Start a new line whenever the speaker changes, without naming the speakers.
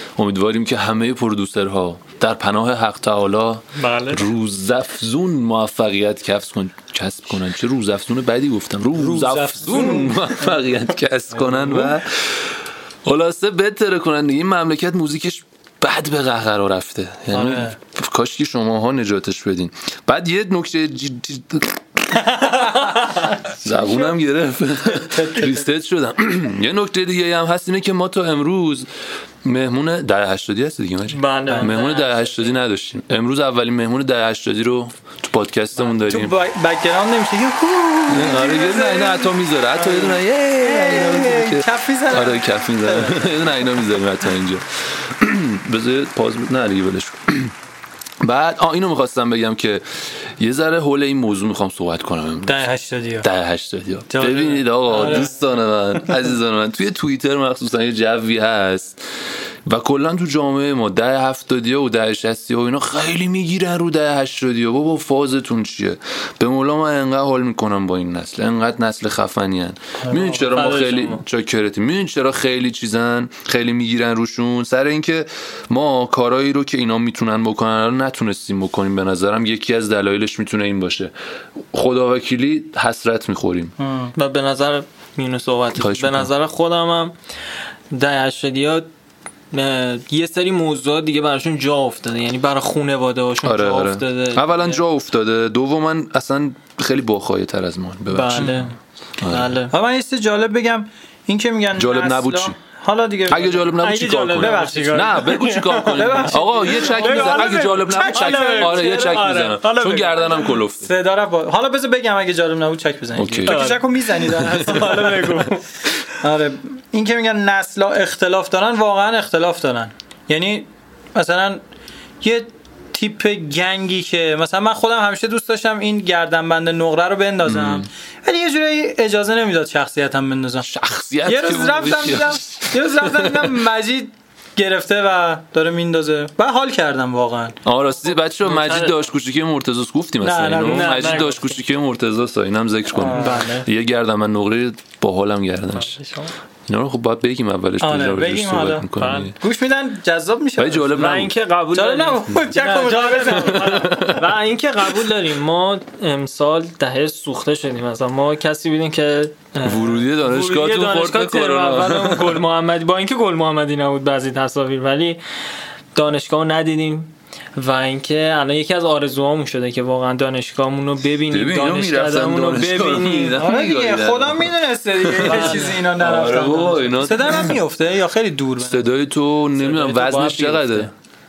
امیدواریم که همه پرودوسرها در پناه حق تعالی
بله.
روزافزون موفقیت کسب کن کسب کنن. چه روزافزون بدی گفتم. روزافزون موفقیت کسب کنن و خلاصه بهتره کنن دیگه. این مملکت موزیکش بد به قهقرا رفته. یعنی
آره.
کاش که شماها نجاتش بدین. بعد یه نکته زبونم گرفت. ریست شدم. یه نکته دیگه هم هست اینه که ما تا امروز مهمون ده هشتادی هست دیگه مجید
بله.
مهمون ده هشتادی نداشتیم. امروز اولین مهمون ده هشتادی رو تو پادکستمون
تو
داریم.
با- بکگراند نمیشه. یه.
آره یه دونه اینا حتی می‌ذاره. حتی یه دونه یه اینا می‌ذاره. آره کف می‌زنه یه دونه اینا می‌ذاریم حتی اینجا. بذار پاز نه دیگه ولش کن. بعد آ اینو می‌خواستم بگم که یه ذره حول این موضوع می‌خوام صحبت کنم.
ده هشتادی.
ده هشتادی. ببینید آقا
آره.
دوستان من عزیزان من توی توییتر مخصوصا یه جوی هست و کلا تو جامعه ما ده هفتادی و ده شستی و اینا خیلی می‌گیرن رو ده هشتادی ها بابا فازتون چیه؟ به مولا من انقدر حال می‌کنم با این نسل. انقدر نسل خفنی هن می‌دونی چرا ما خیلی. چاکرتی می‌دونی چرا خیلی چیزن؟ خیلی می‌گیرن روشون؟ سر اینکه ما کارایی رو که اینا می‌تونن بکنن رو نتونستیم بکنیم به نظرم. یکی از دلایلش می‌تونه این باشه. خدا وکیلی حسرت می‌خوریم.
و به نظر میونه صحبت به. نظر خودم هم ده هشتادی یه سری موضوعات دیگه براشون جا افتاده. یعنی برای خونواده هاشون
آره
جا
آره.
افتاده.
اولا جا افتاده. دوما اصلا خیلی باخایه تر از ما ببخشید.
بله. بله.
و من یه جالب بگم. این که میگن
جالب نبود چی؟
حالا دیگه
اگه جالب نبود چیکار
جالب
کنیم. نه بگو چیکار کنیم. آقا یه چک
بگو،
میزن
حالا
اگه. جالب نبود
چک.
آره یه چک
آره.
می‌زنم. چون. گردنم کلفته
صدا با... حالا بذار بگم اگه جالب نبود چک بزنید
اوکی.
تو که چک رو می‌زنید حالا بگو آره. این که میگن نسلا اختلاف دارن واقعا اختلاف دارن. یعنی مثلا یه تیپ گنگی که مثلا من خودم همیشه دوست داشتم این گردنبند نقره رو بندازم. ولی یه جوری اجازه نمی‌داد شخصیتم بندازم.
شخصیت
یه روز رفتم. دیدم یه روز رفتم دیدم مجید گرفته و داره میندازه. و حال کردم واقعا.
آه راستی بچه مجید داشت کوچیکی مرتضی گفتیم
نه،
مثلا
نه،
اینو.
نه،
مجید
نه،
داشت. کوچیکی مرتضی سا اینم ذکر کنیم
بله.
یه گردن من نقره با حالم گردنش. اینا رو خب باید بگیم اولش
آره، بگیم حالا. گوش میدن جذاب میشه.
ولی جالب نبود.
اینکه قبول
جالب چک
نه،. و اینکه قبول داریم. ما امسال دهه سوخته شدیم. مثلا ما کسی بودیم که
ورودی دانشگاه
ورودی
تو خورد کرونا.
گل محمدی با اینکه گل محمدی نبود بعضی تصاویر. ولی دانشگاه ندیدیم. و اینکه الان یکی از آرزوهامون شده که واقعا دانشگاهمون رو ببینیم دانشکدهمون رو ببینیم.
آره دیگه. خودم می‌دونسته دیگه یه چیزی اینا
آره
نرفتن
اینا-
صدا میفته یا خیلی دور
صدای تو نمی‌دونم وزنش چقدره؟